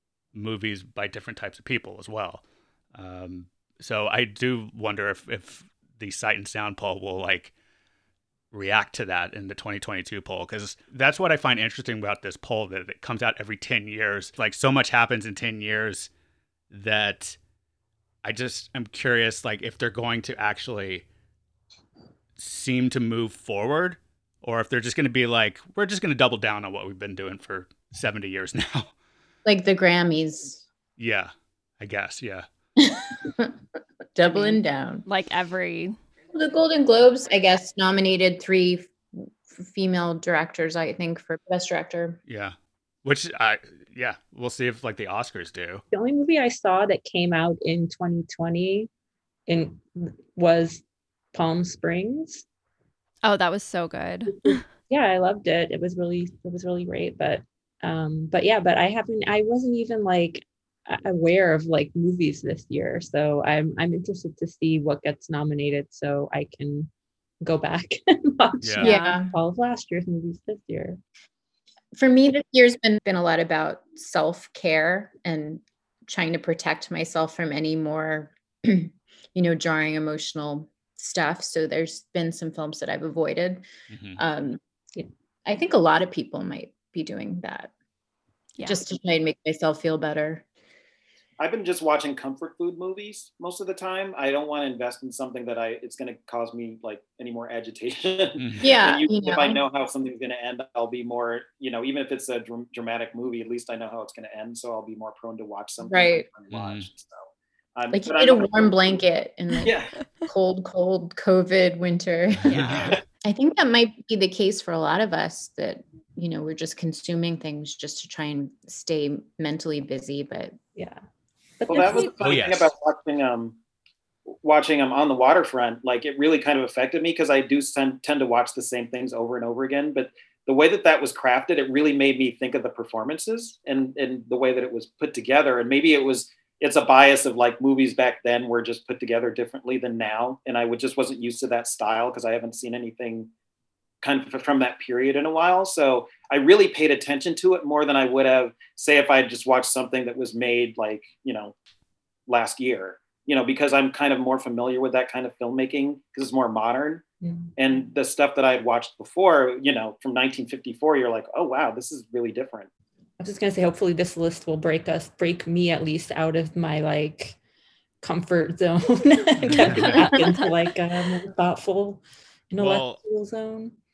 movies by different types of people as well. Um, so I do wonder if, if the Sight and Sound poll will like react to that in the 2022 poll because that's what I find interesting about this poll that it comes out every 10 years. Like so much happens in 10 years that I just am curious like if they're going to actually seem to move forward or if they're just going to be like we're just going to double down on what we've been doing for 70 years now. Like the Grammys, yeah, I guess, yeah. doubling down. Like every The Golden Globes, I guess, nominated three f- female directors, I think, for Best Director. Yeah. Which I yeah, we'll see if like the Oscars do. The only movie I saw that came out in 2020 in was Palm Springs. oh, that was so good. Yeah, I loved it. It was really it was really great. But um, but yeah, but I haven't I wasn't even like aware of like movies this year. So I'm I'm interested to see what gets nominated so I can go back and watch Yeah. Yeah. all of last year's movies this year. For me, this year's been been a lot about self care and trying to protect myself from any more, you know, jarring emotional stuff. So there's been some films that I've avoided. Mhm. Um, I think a lot of people might be doing that Yeah. just to try and make myself feel better. I've been just watching comfort food movies most of the time. I don't want to invest in something that I it's going to cause me like any more agitation. Mhm. Yeah, And usually you if I know. know how something's going to end, I'll be more, you know, even if it's a dram- dramatic movie, at least I know how it's going to end. So I'll be more prone to watch something. Right. I'm watch. So, um, Like you need I'm a not- warm blanket in like Yeah. cold, cold COVID winter. Yeah. I think that might be the case for a lot of us that, you know, we're just consuming things just to try and stay mentally busy. But Yeah. But Well, that was the there's- Oh, funny yes. thing about watching um watching um on the waterfront. Like it really kind of affected me because I do tend tend to watch the same things over and over again. But the way that that was crafted, it really made me think of the performances and and the way that it was put together. And maybe it was it's a bias of like movies back then were just put together differently than now, and I would just wasn't used to that style because I haven't seen anything kind of from that period in a while. So I really paid attention to it more than I would have, say, if I had just watched something that was made like, you know, last year, you know, because I'm kind of more familiar with that kind of filmmaking because it's more modern. Mm. And the stuff that I had watched before, you know, from 1954, you're like, oh, wow, this is really different. I was just gonna say, hopefully this list will break us, break me at least out of my like comfort zone and kept me back into like a more thoughtful intellectual Well, zone.